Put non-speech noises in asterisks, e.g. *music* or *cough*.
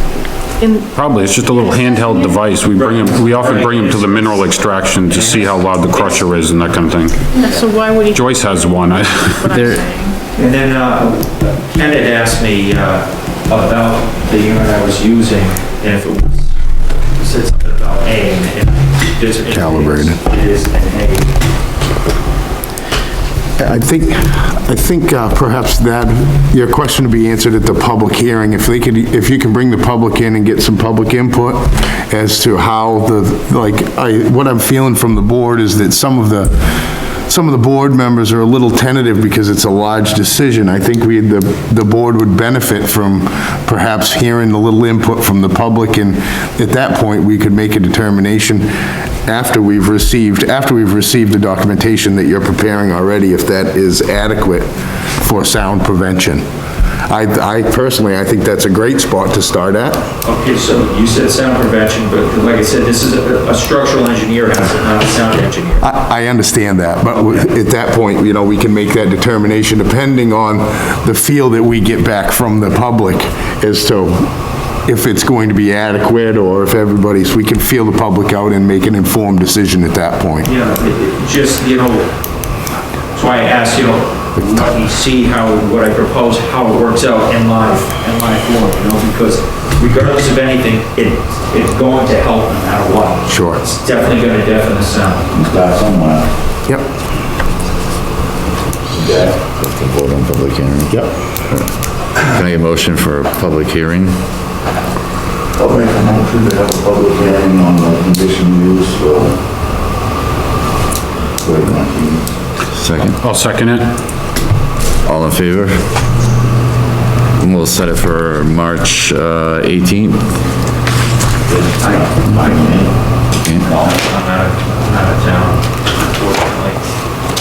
In, probably, it's just a little handheld device. We bring them, we often bring them to the mineral extraction to see how loud the crusher is and that kind of thing. so why would he, Joyce has one. I- *laughs* what I'm saying? And then uh, Ken had asked me uh, about the unit I was using, and if it was, said something about A, and it is... Calibrated. It is an A. I think, I think uh, perhaps that, your question would be answered at the public hearing. If they could, if you can bring the public in and get some public input as to how the, like, I, what I'm feeling from the board is that some of the, some of the board members are a little tentative because it's a large decision. I think we, the, the board would benefit from perhaps hearing a little input from the public, and at that point, we could make a determination after we've received, after we've received the documentation that you're preparing already, if that is adequate for sound prevention. I, I personally, I think that's a great spot to start at. Okay, so you said sound prevention, but like I said, this is a a structural engineer has it, not a sound engineer. I, I understand that, but w- at that point, you know, we can make that determination depending on the feel that we get back from the public as to if it's going to be adequate or if everybody's, we can feel the public out and make an informed decision at that point. You know, it- it just, you know, that's why I asked, you know, let me see how, what I propose, how it works out in live, in live form, you know, because regardless of anything, it, it's going to help no matter what. Sure. It's definitely gonna deafen the sound. start somewhere. Yep. Vote on public hearing? Yep. Can I get a motion for a public hearing? I'll make a motion to have a public hearing on the condition use for, for Martinez. Second? I'll second it. All in favor? And we'll set it for March uh, 18th? I, I mean, no, I'm out of, I'm out of town, unfortunately.